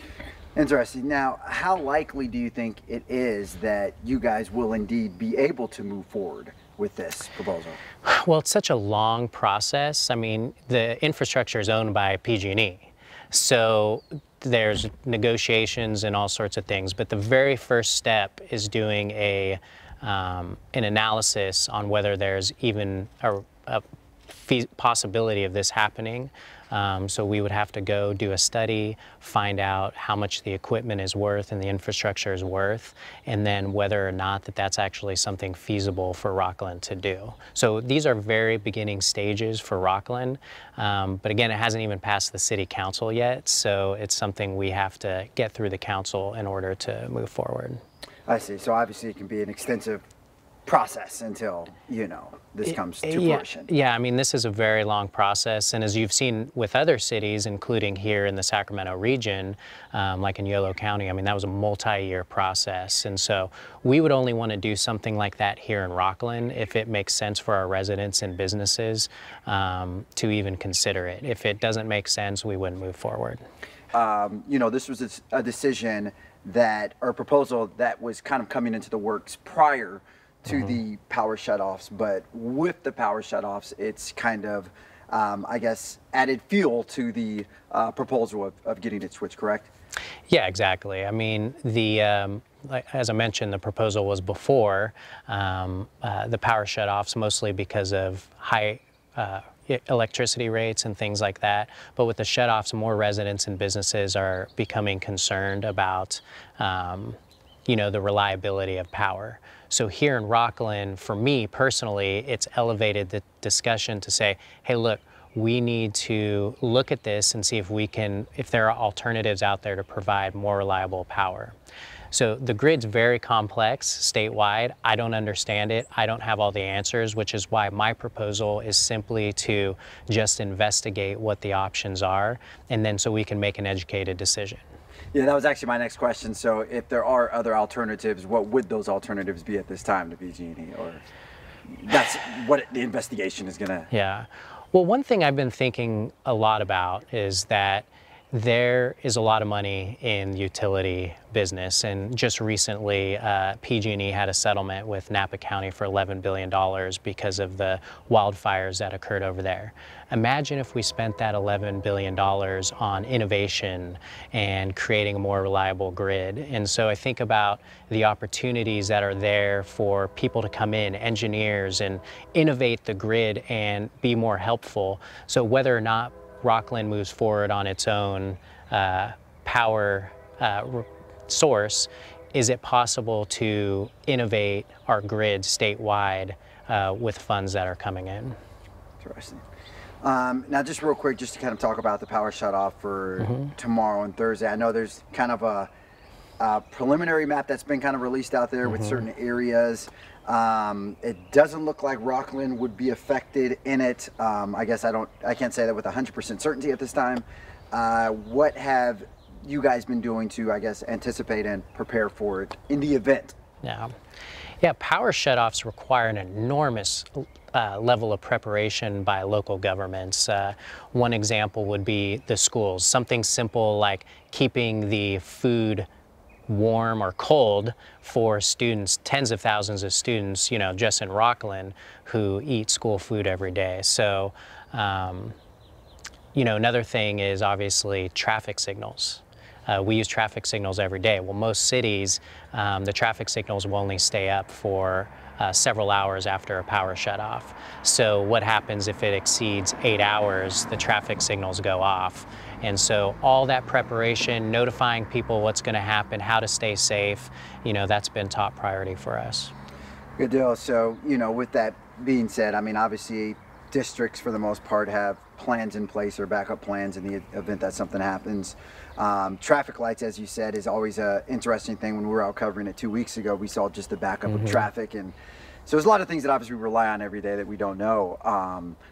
Interesting. Now, how likely do you think it is that you guys will indeed be able to move forward with this proposal? Well, it's such a long process. I mean, the infrastructure is owned by PG&E. So there's negotiations and all sorts of things, but the very first step is doing a um, an analysis on whether there's even a, a possibility of this happening. Um, so we would have to go do a study, find out how much the equipment is worth and the infrastructure is worth, and then whether or not that that's actually something feasible for Rocklin to do. So these are very beginning stages for Rocklin, um, but again, it hasn't even passed the city council yet, so it's something we have to get through the council in order to move forward. I see. So obviously it can be an extensive process until, you know, this comes to yeah, fruition. Yeah, I mean, this is a very long process. And as you've seen with other cities, including here in the Sacramento region, um, like in Yolo County, I mean, that was a multi-year process. And so we would only want to do something like that here in Rocklin if it makes sense for our residents and businesses um, to even consider it. If it doesn't make sense, we wouldn't move forward. Um, you know, this was a, a decision that, or a proposal that was kind of coming into the works prior to mm-hmm. the power shutoffs, but with the power shutoffs, it's kind of, um, I guess, added fuel to the uh, proposal of, of getting it switched, correct? Yeah, exactly. I mean, the um, as I mentioned, the proposal was before um, uh, the power shutoffs, mostly because of high uh, electricity rates and things like that. But with the shutoffs, more residents and businesses are becoming concerned about, um, you know, the reliability of power. So here in Rocklin, for me personally, it's elevated the discussion to say, hey, look, we need to look at this and see if we can, if there are alternatives out there to provide more reliable power. So the grid's very complex statewide. I don't understand it. I don't have all the answers, which is why my proposal is simply to just investigate what the options are, and then so we can make an educated decision. Yeah, that was actually my next question. So if there are other alternatives, what would those alternatives be at this time to PG&E? Or that's what the investigation is going to... Yeah. Well, one thing I've been thinking a lot about is that there is a lot of money in utility business, and just recently, uh, PG&E had a settlement with Napa County for $11 billion because of the wildfires that occurred over there. Imagine if we spent that $11 billion on innovation and creating a more reliable grid. And so I think about the opportunities that are there for people to come in, engineers, and innovate the grid and be more helpful. So whether or not Rocklin moves forward on its own uh, power uh, source, is it possible to innovate our grid statewide uh, with funds that are coming in? Interesting. Um, now, just real quick, just to kind of talk about the power shutoff for mm -hmm. tomorrow and Thursday. I know there's kind of a, a preliminary map that's been kind of released out there mm -hmm. with mm-hmm. certain areas. Um, it doesn't look like Rocklin would be affected in it. Um, I guess I don't, I can't say that with 100% certainty at this time. Uh, what have you guys been doing to, I guess, anticipate and prepare for it in the event? Yeah. Yeah, power shutoffs require an enormous uh, level of preparation by local governments. Uh, one example would be the schools. Something simple like keeping the food warm or cold for students, tens of thousands of students, you know, just in Rocklin who eat school food every day. So, um, you know, another thing is obviously traffic signals. Uh, we use traffic signals every day. Well, most cities, um, the traffic signals will only stay up for uh, several hours after a power shutoff. So what happens if it exceeds eight hours, the traffic signals go off. And so all that preparation, notifying people what's going to happen, how to stay safe, you know, that's been top priority for us. Good deal. So, you know, with that being said, I mean, obviously districts for the most part have plans in place or backup plans in the event that something happens. Um, traffic lights, as you said, is always an interesting thing. When we were out covering it two weeks ago, we saw just the backup mm-hmm. of traffic, and so there's a lot of things that obviously we rely on every day that we don't know. Um,